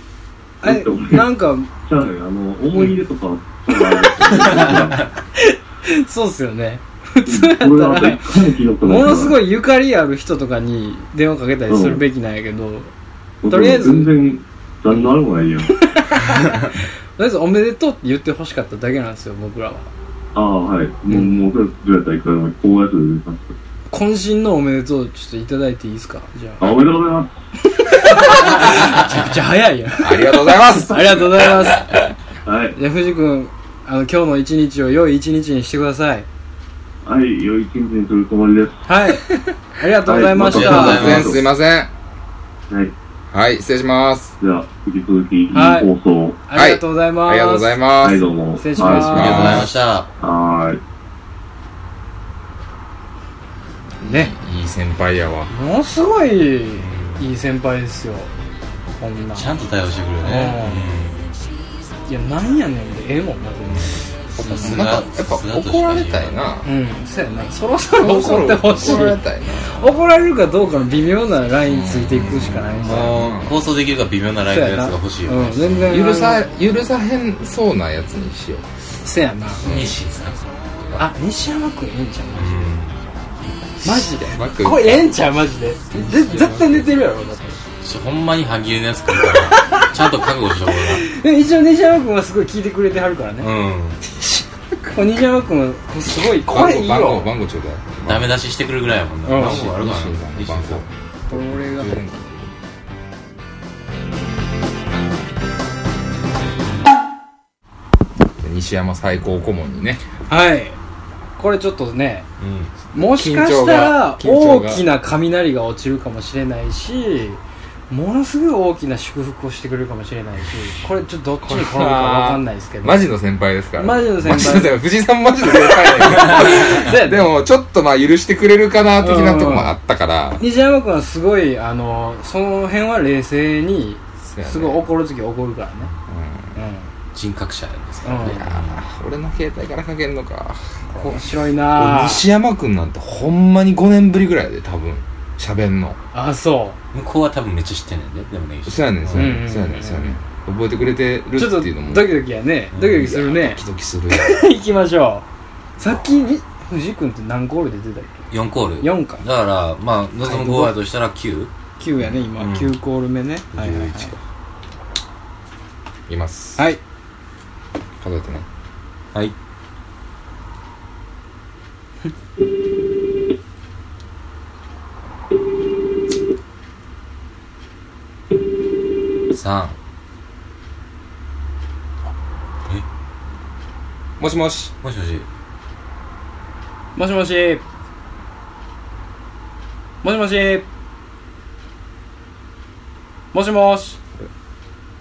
え、なんか、じゃあね、あの、思い入れとか、そうなん ですそうっすよね。けど俺はあと一回も聞いたことないものすごい、いゆかりある人とかに電話かけたりするべきなんやけど、と僕とりあえず全然、何のあれもないやん。りあえずおめでとうって言ってほしかっただけなんですよ、僕らは。 ああ、はい。もう、うんもう、どうやったらいくらでも、こうやって出てきます。渾身のおめでとうちょっといただいていいですかじゃあ。あ、おめでとうございます。めちゃくちゃ早いやん。ありがとうございま すありがとうございます。はい。じゃあ、藤君、あの、今日の一日を良い一日にしてください。はい、良い一日にするつもりです。 はい。ありがとうございましはいた。ありがとうござい突然すいません。はい。はい、失礼します。じゃあ、引き続き、いい放はい送。ありがとうございます。ありがとうございままはい、す。どうも。失礼しますありがとうございました。はーい。す。ね。いい先輩やわ。ものすごい、いい先輩ですよ。こんな。ちゃんと対応してくれるね。いや、なんやねんで、ええもんな、全然。さすなんか、やがっぱ怒られたい。な。うん、そうやな。そろそろ怒ってほしい怒。られたいな。怒られるかどうかの微妙なラインついていくしかないし。もう、放送できるか微妙なライそうブのやな。やつが欲しいようねん、。全然。許さ、許さへんそうなやつにしよう。せやな。西さん。あ、西山くんええんちゃううんマジでマックこれええんちゃうマジでぜ絶対寝てるやろだってちょほんまに半切れのやつ来るから、ちゃんと覚悟しとこでも一応西山君はすごい聞いてくれてはるからうね、な。うん。これ西山君はすごい番声い号、い番号、よ番号ちょうだダい。メ出ししてくるぐらいやもんな。うん番号あるか西な。西西さ番ん号。これ俺が西山最高顧問にね。はいこれちょっとねうん。もしかしたら緊大張が緊張がきな雷が落ちるかもしれないしものすごい大きな祝福をしてくれるかもしれないしこれちょっとどっちに転ぶかわかんないですけどマジの先輩ですから。マジの先輩マジの先輩。藤井さんマジの先輩やそうや ねけどでも、ちょっとまあ許してくれるかな、的なとこもあったから。西山君はすごいあのその辺は冷静にすごい怒る時怒るからねう人格者なんですかんらうんね。あー俺の携帯からかけんのか。面白い俺なぁ西山くんなんてほんまに5年ぶりぐらいやで、多分。喋んの。あそ向こうは多分めっちゃ知ってんねんで。でもね、そうやねん、そうやねうんん、そうやねん、そうやねん。覚えてくれてるうちょっとっドていうのも。キドキやねドキドキするねドキドキする。行きましょうさっきに藤井君って何コールで出たっ4コール。け4かだから、まあ、望む5やとしたら 9? 9やね今、うん9コール目ねはいはい、はい11か。います。はい、数えてね。はい。三、もしもしもしもしもしもしもしもしもしもし